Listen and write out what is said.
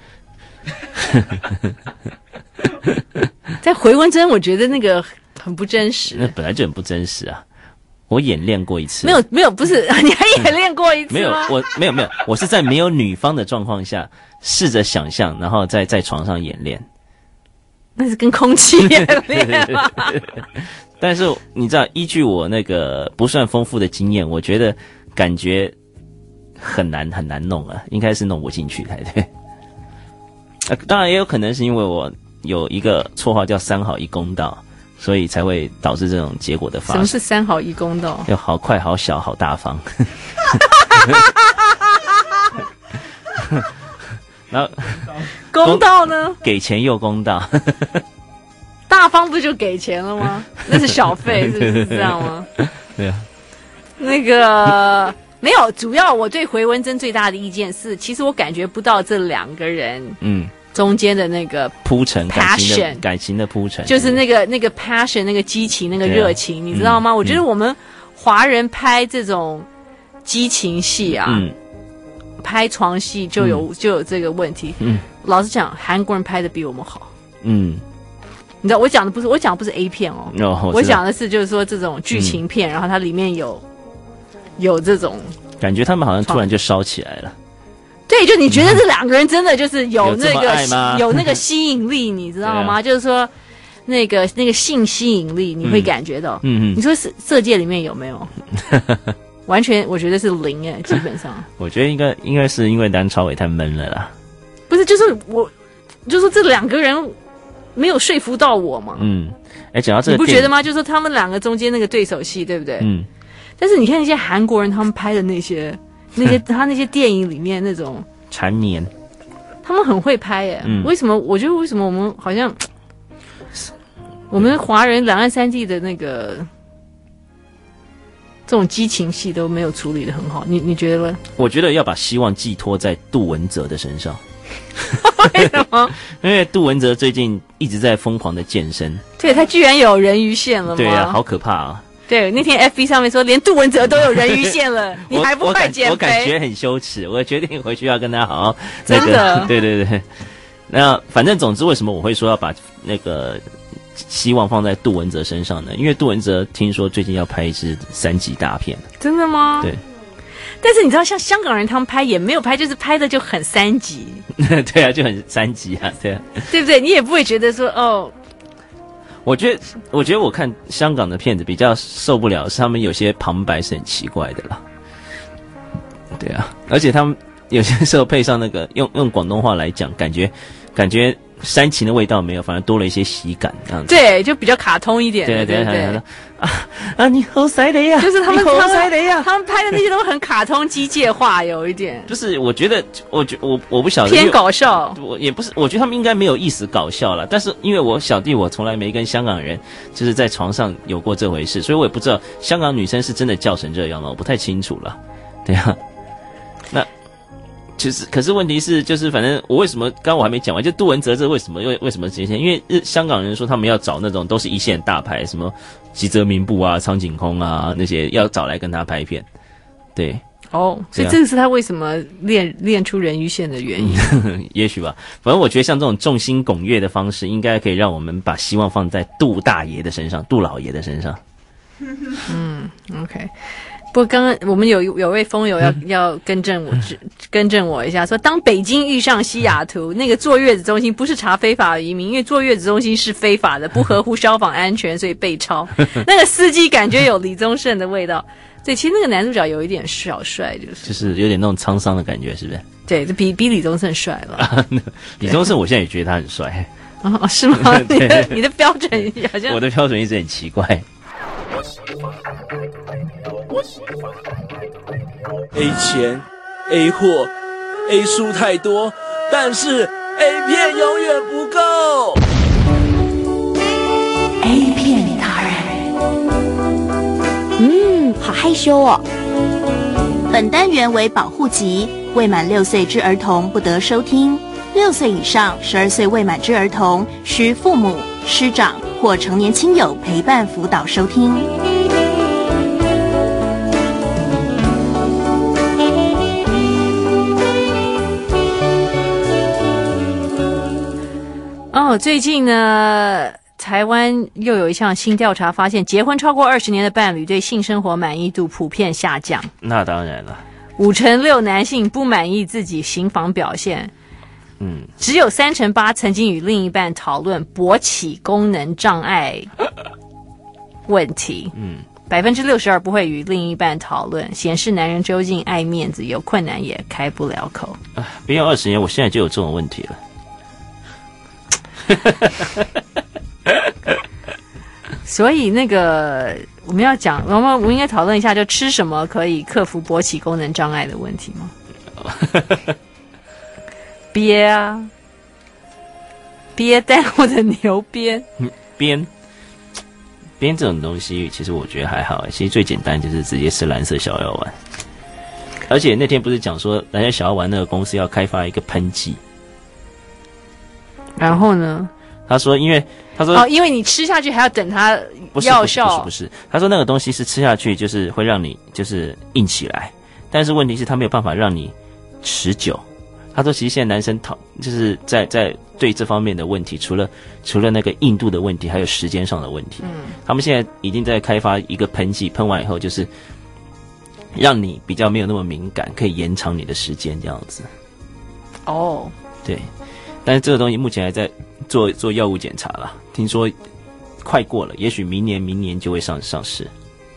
在回文针，我觉得那个很不真那实，本来就很不真实啊！我演练过一次，没有啊没有，不是， 你还演练过一次吗？嗯没有，我没有没有，我是在没有女方的状况下，试着想象，然后在在床上演练。那是跟空气 演练吗？但是你知道，依据我那个不算丰富的经验，我觉得感觉很难很难弄啊，应该是弄不进去才对。 啊，当然也有可能是因为我有一个绰号叫“三好一公道”，所以才会导致这种结果的发什么生。是三好一公道？又好快、好小、好大方。 然后公道呢？给钱又公道，大方不就给钱了 吗？那是小费，是不是这样吗？对啊，那个 没有，主要我对回文针最大的意见是，其实我感觉不到这两个人嗯，中间的那个， 铺陈感情 Passion 的感情的铺陈，就是那个那个 passion，那个激情，那个对啊热情，你知道吗？嗯我觉得我们华人拍这种激情戏啊，嗯，拍床戏就有、就有这个问题。嗯老实讲，韩国人拍的比我们好。嗯你知道我讲的不是我讲的不是 A 片哦，嗯，哦，我知道嗯讲的是就是说这种剧情片，然后它里面有有这种，感觉他们好像突然就烧起来了，对，就你觉得这两个人真的就是有有这那么爱吗啊个有 那个吸引力，你知道吗？就是说那个那个性吸引力，你会嗯感觉到。嗯你嗯，说色色戒里面有没 有？完全我觉得是零哎，基本上我觉得应该应该是因为梁朝伟太闷了啦，不是，就是我就说这两个人没有说服到我嘛。嗯，哎，讲到这你个，不觉得？吗？就是说他们两个中间那个对手戏，对不对？嗯，但是你看那些韩国人他们拍的那 些那些他那些电影里面那种，缠绵，他们很会拍耶。嗯为什么？我觉得为什么我们好 像我们华人两岸三地的那个这种激情戏都没有处理的很好，你你觉 得呢？我觉得要把希望寄托在杜文泽的身上，为什么？因为杜文泽最近一直在疯狂的健身，对他居然有人鱼线了吗？对啊，好可怕啊！对那天 FB 上面说连杜文泽都有人鱼线了，你 我还不我快感减肥？我感觉很羞耻，我决定回去要跟他好好那真个。的 对对对。那反正总之，为什么我会说要把那个希望放在杜文泽身上呢？因为杜文泽听说最近要拍一支三级大片，真的吗？对。但是你知道，像香港人他们拍也没有拍，就是拍的就很三级， 对啊，就很三级啊，对啊。对不对？你也不会觉得说哦，我觉得，我觉得我看香港的片子比较受不了，是他们有些旁白是很奇怪的啦。对啊，而且他们有些时候配上那个用用广东话来讲，感觉感觉煽情的味道没有，反而多了一些喜感这样子。对，就比较卡通一点对的，对对对对啊。啊！你好塞雷呀！就是他们你好他塞们雷呀！他们拍的那些都很卡通机械化，有一点就是我觉得，我觉我我不晓得啊因偏为搞笑。我也不是，我觉得他们应该没有意思搞笑了。但是因为我小弟我从来没跟香港人就是在床上有过这回事，所以我也不知道香港女生是真的叫成这样吗？我不太清楚了。对啊，那其实可是问题是，就是反正我为什么刚刚我还没讲完，就杜文泽这为什么为为什么这些？因为日香港人说他们要找那种都是一线大牌，什么吉泽明步啊、苍井空啊那些，要找来跟他拍片。对，哦，所对以啊这个是他为什么练练出人鱼线的原因。也许吧，反正我觉得像这种众星拱月的方式，应该可以让我们把希望放在杜大爷的身上、杜老爷的身上。 OK。不过刚刚我们有有位风友要、要更正我指更正我一下，说当北京遇上西雅图，那个坐月子中心不是查非法移民，因为坐月子中心是非法的，不合乎消防安全，所以被抄。那个司机感觉有李宗盛的味道。对，其实那个男主角有一点小帅，就是就是有点那种沧桑的感觉，是不是？对，比比李宗盛帅了。 李宗盛，我现在也觉得他很帅，哦，是吗？你的对 你的标准好像我的标准一直很奇怪。 A 钱、A 货、A 书太多，但是 A 片永远不够。 ，A 片达人。嗯，好害羞哦。本单元为保护级，未满六岁之儿童不得收听。六岁以上、十二岁未满之儿童，需父母、师长或成年亲友陪伴辅导收听。哦，最近呢，台湾又有一项新调查发现，结婚超过二十年的伴侣对性生活满意度普遍下降，那当然了，五成六男性不满意自己行房表现，嗯，只有三成八曾经与另一半讨论勃起功能障碍问题，嗯。百分之六十二不会与另一半讨论，显示男人究竟爱面子，有困难也开不了口。不要二十年，我现在就有这种问题了。所以那个我们要讲，我们我们应该讨论一下，就吃什么可以克服勃起功能障碍的问题吗？ 鳖啊，鳖蛋或者牛鞭，编编这种东西，其实我觉得还好。其实最简单就是直接吃蓝色小药丸。而且那天不是讲说蓝色小药丸那个公司要开发一个喷剂，然后呢？他说因为他说哦，因为你吃下去还要等它不是药不是不效是不，是，他说那个东西是吃下去就是会让你就是硬起来，但是问题是它没有办法让你持久。他说其实现在男生讨就是在在对这方面的问题，除了除了那个硬度的问题，还有时间上的问题。嗯，他们现在已经在开发一个喷剂，喷完以后就是让你比较没有那么敏感，可以延长你的时间这样子。哦，对，但是这个东西目前还在做做药物检查啦，听说快过了，也许明年明年就会上上市。